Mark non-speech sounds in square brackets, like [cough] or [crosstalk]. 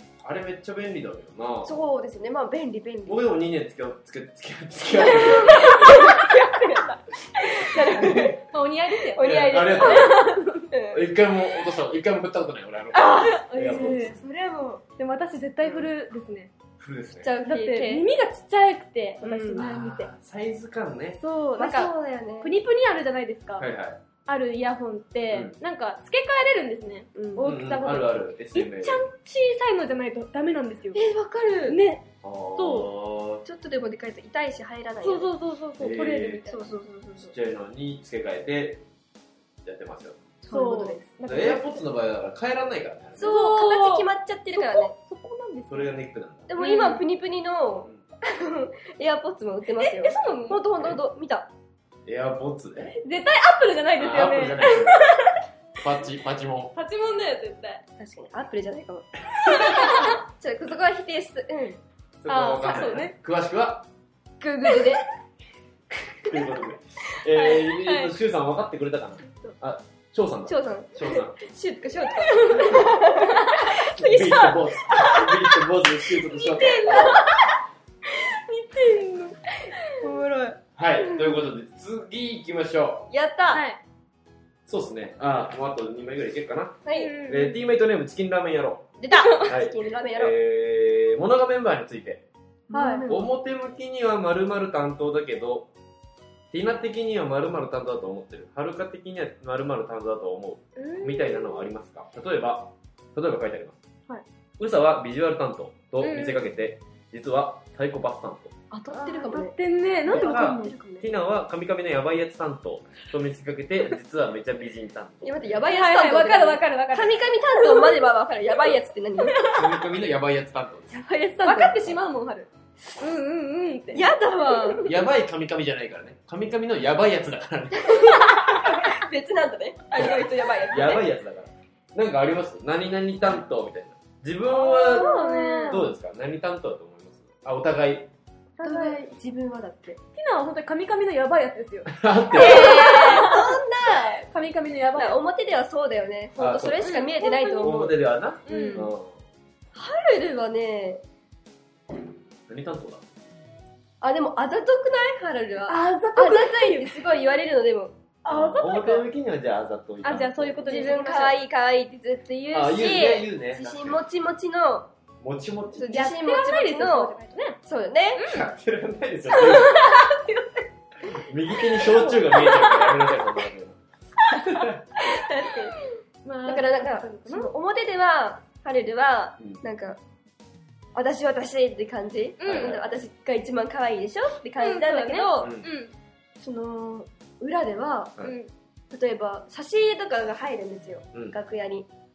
あれめっちゃ便利だけどな。そうですね、まあ便利便利。僕でも2年付き合う、付き合う、付き合う、付き合う。まあお似合いですよ。お似合いありでがすとう。うん。一回も落とした、一回もぶったことない、俺、あの、お似合いです [laughs] それはもう、でも私絶対振るですね。フルですちね。ゃうだっ系て耳がちっちゃくて、私うん前見て。あーサイズ感ね。そう、まなあんか、そうだよね。プニプニあるじゃないですか。はいはい。あるイヤホンって、なんか付け替えれるんですね。うん大きさうんうごんとあるある。いっ SMA ちゃん小さいのじゃないとダメなんですよ。え、わかる。ね。そちょっとでもでかいと痛いし入らない。そうそうそうそう、そうえー取れるみたいそなう。そうそうそうう。ちそっう。ちゃいのに付け替えて、やってますよ。そういうことです。なんかエアポッツの場合はだから変えらんないからね。そうう、形決まっちゃってるからね。そこなんですそれがネックなんだ。でも今、うんプニプニうのんエアポッツも売ってますよえ、。そうなのほんとほんとほんと、見た。エアポッツね。絶対アップルじゃないですあアよップルじゃね。ない。 [laughs] パチ、パチモパチモンだよ、絶対。確かに、アップルじゃないか [laughs] も。ちょっと、そこは否定する。うん。ン。そこはわかんあーなそいうね詳しくは、グーグルで。ということ [laughs] で。えー、はいえーと、シュウさん分かってくれたかなあ、ショウさんだ。シ翔さん。ョウさん。シューとかショーとか。ビートボーズ。ビートボーズのシュートとショート。おもろい。はい、ということで、次行きましょう。やったは。はいそうですね。あー、もうあと2枚ぐらいいけるかな。い。えー、ティーメイトネームチキンラーメン野郎。出たはいチキンラーメンやろう。えー、モナガメンバーについて。はいうん表向きには〇〇担当だけど、ティナ的には〇〇担当だと思ってる。はるか的には〇〇担当だと思う。みたいなのはありますか例えば、例えば書いてあります。はい。ウサはビジュアル担当と見せかけて、実はサイコパス担当。当当たってるかも当ねたっ。てんね。なんでわか当んたのってるかもね。ティナはカミカミのやばいやつ担当と見せかけ [laughs] て、実はめちゃ美人担いや、待って、やばいやはついはい、担当。わかるわかるわかカる。ミカミ担当まではわかる。やばいやつって何 [laughs] や当。カミカミのやばいやつ担当でばいやつわかかってしまうもん、はる。うんうんうんって。やだわ。す。やばいカミカミじゃないからね。カミカミのやばいやつだからね。別なんだね。あ、意外とやばいやつ。やばいやつだから。なんかあります何々担当みたいな。自分そはうだね。どうですか何担当だと思いますあ、お互い。ただ、ティ自分はだって。ナは本当にカミカミのやばいやつですよ。あって。カミカミのやばいだやから表ではそうだよね。ほんと、あそそうれしか見えてないと思う。表ではな。つ。ううんん。ルールはね、何担当だあ、でもあざとくないハラルは。ああざざとく。といってすごい言われるのでも。あざといか表向きにはじゃああざとい。あ、じゃあそういうこと自分可愛い可愛いってずっと言あ、う言うし、ね、言うね。自信持ち持ちの、もちもち。そうや自って信ら持んないち持ですちよ、のそう、じゃないとね。そうだね。やってらんないですよ。右手に焼酎が見えちゃうからやめなさい、こんなのまあだからなんか、その表では、ハルルは、なんか、私私って感じ、うんなんか私が一番可愛いでしょって感じなんだけど、うんその、裏では、うんうん例えば、差し入れとかが入るんですよ、うん楽屋に。